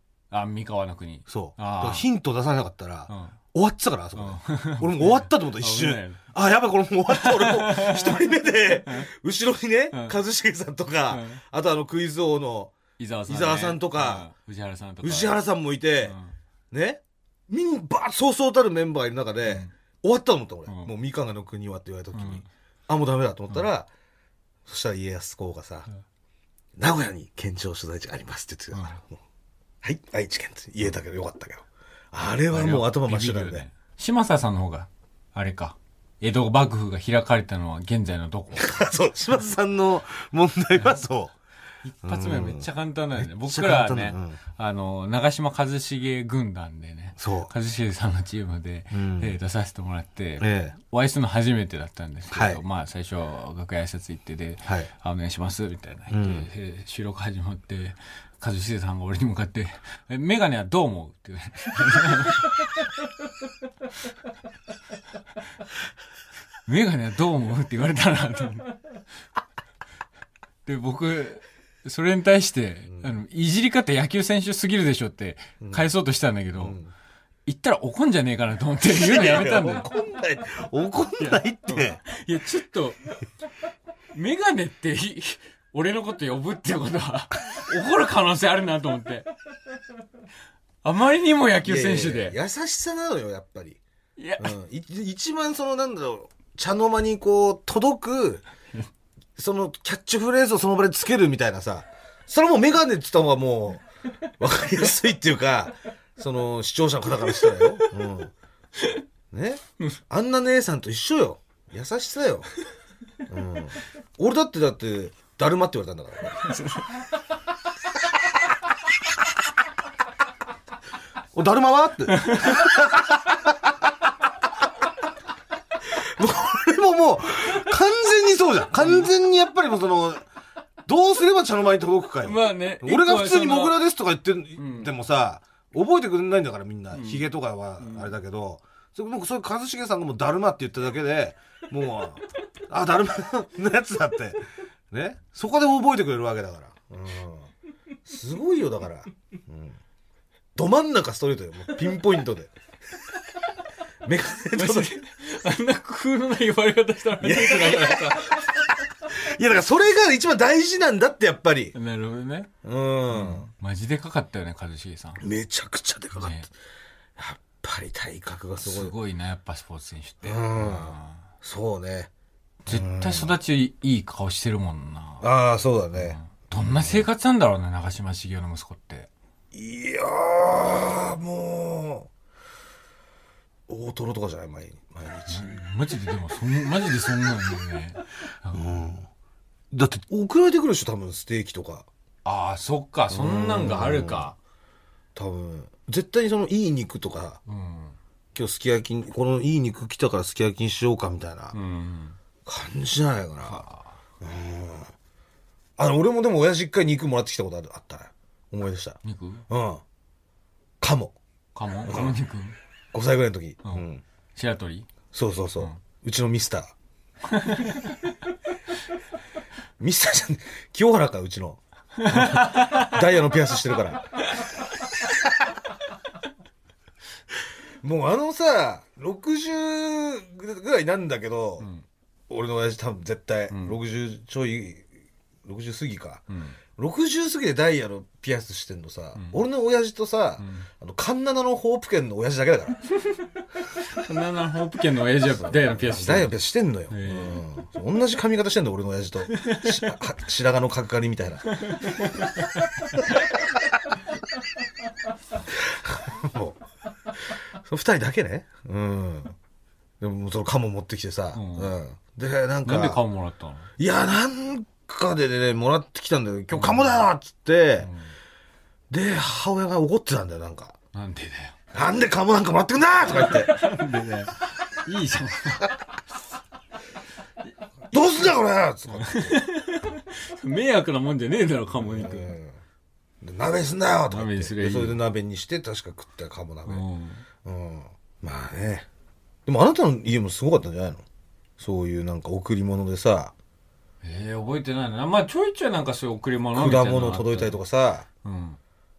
あ、三河の国。そう。だあーからヒント出さなかったら、うん。終わってたから、あそこで。俺もう終わったと思った、一 危ない瞬。あ、やばい、これもう終わ った。俺もう一人目で、後ろにね、うん一茂さんとかうん、あとあのクイズ王の、伊沢さん、ね。伊沢さんとかうん、宇治原さんとか。宇原さんもいてう、んねみんばーそうそうたるメンバーいる中で、終わったと思った俺、うんもう三河の国はって言われた時に、うんあもうダメだと思ったら、そしたら家康公がさ、ん名古屋に県庁所在地がありますって言ってたから、もうはい愛知県って言えたけどよかったけどあれはもう頭真っ白だよビビるね。嶋佐さんの方が、あれか。江戸幕府が開かれたのは現在のどこ そう島津さんの問題はそう一発目めっちゃ簡単だよね。めっち僕らゃ簡は単ねだ、うんあの、長嶋一茂軍団でね、そう一茂さんのチームで、うんえー出させてもらって、ええお会いするの初めてだったんですけど、はいまあ最初楽屋挨拶行ってで、はいあお願いしますみたいな言って、えー収録始まって一茂さんが俺に向かって「えメガネはどう思う?」って言うメガネはどう思う?」って言われたなと思ってで僕それに対して、あのいじり方野球選手すぎるでしょって返そうとしたんだけど、言ったら怒んじゃねえかなと思って言うのやめたんだよ怒んない怒んないっていや、ちょっと、メガネってひ、俺のこと呼ぶっていうことは、怒る可能性あるなと思って。あまりにも野球選手いやいで。や優しさなのよやっぱりいや、うん、い一番そのなんだろう茶の間にこう届くそのキャッチフレーズをその場でつけるみたいなさそれはもうメガネって言った方がもう分かりやすいっていうかその視聴者の方からしたらよ、うん、ねあんな姉さんと一緒よ優しさよ、うん、俺だってだってだるまって言われたんだからねおだるまはってこれももう、完全にそうじゃん。完全にやっぱりもうその、どうすれば茶の間に届くかよ。まあね。俺が普通にモグラで。ですとか言って、でもさ、覚えてくれないんだからみんな。ヒゲとかはあれだけど、それもうそういう一茂さんがもうだるまって言っただけで、もう、あ、だるまのやつだって。ね。そこで覚えてくれるわけだから。うんすごいよだから、うん、ど真ん中ストレートよもうピンポイン トでメガネとのい あんな工夫のない言われ方したら初めてだからさやだからそれが一番大事なんだってやっぱりなるほどね。うん、マジでかかったよね、一茂さん。めちゃくちゃでかかった、ねやっぱり体格がすごいすごいな、やっぱスポーツ選手って。うんそうね絶対育ちいい顔してるもんな。ああそうだね、どんな生活なんだろうね、長嶋茂雄の息子って。いやーもう大トロとかじゃない毎毎日、マジででもそん、マジでそんなんだよね。だって送られてくるでしょ多分ステーキとかああ、そっか、そんなんがあるか。多分絶対にそのいい肉とかうん。今日すき焼きにこのいい肉来たからすき焼きにしようかみたいなうん。感じじゃないかなうんあの俺もでも親父一回肉もらってきたことあるあったな思い出した肉うんかもカモカモ肉5歳ぐらいの時、んうん白鳥そうそうそう。うちのミスター。 ミスターじゃん、清原か、うちの。 ダイヤのピアスしてるから。もうあのさ、60ぐらいなんだけど、俺の親父多分絶対、60ちょい、60過ぎか。60過ぎでダイヤのピアスしてんのさ、俺の親父とさ、あの、カンナナのホープ県の親父だけだから。そんななホープ県のエージャダイヤのピアスしてダイヤるのピアスしてんのよ。へうん、同じ髪型してんだよ俺の親父と。しは白髪の角刈りみたいな。 もう。その二人だけね。うん。でも、そのカモ持ってきてさ。うんん。で、なんか。なんでカモもらったのいや、なんかでね、もらってきたんだよ。今日カモだよっつって、で、母親が怒ってたんだよ、なんか。なんでなんでカモなんかもらってくんだとか言っだて。よなんでだよいいじゃんどうすんだこれつって。迷惑なもんじゃねえだろカモ肉で鍋にすんなよとか鍋言にっすてりゃいいそれで鍋にして確か食ったかも鍋、ううんんまあねでもあなたの家もすごかったんじゃないのそういうなんか贈り物でさえー覚えてないなまあちょいちょいなんかそういう贈り物みたい果な物届いたりとかさうん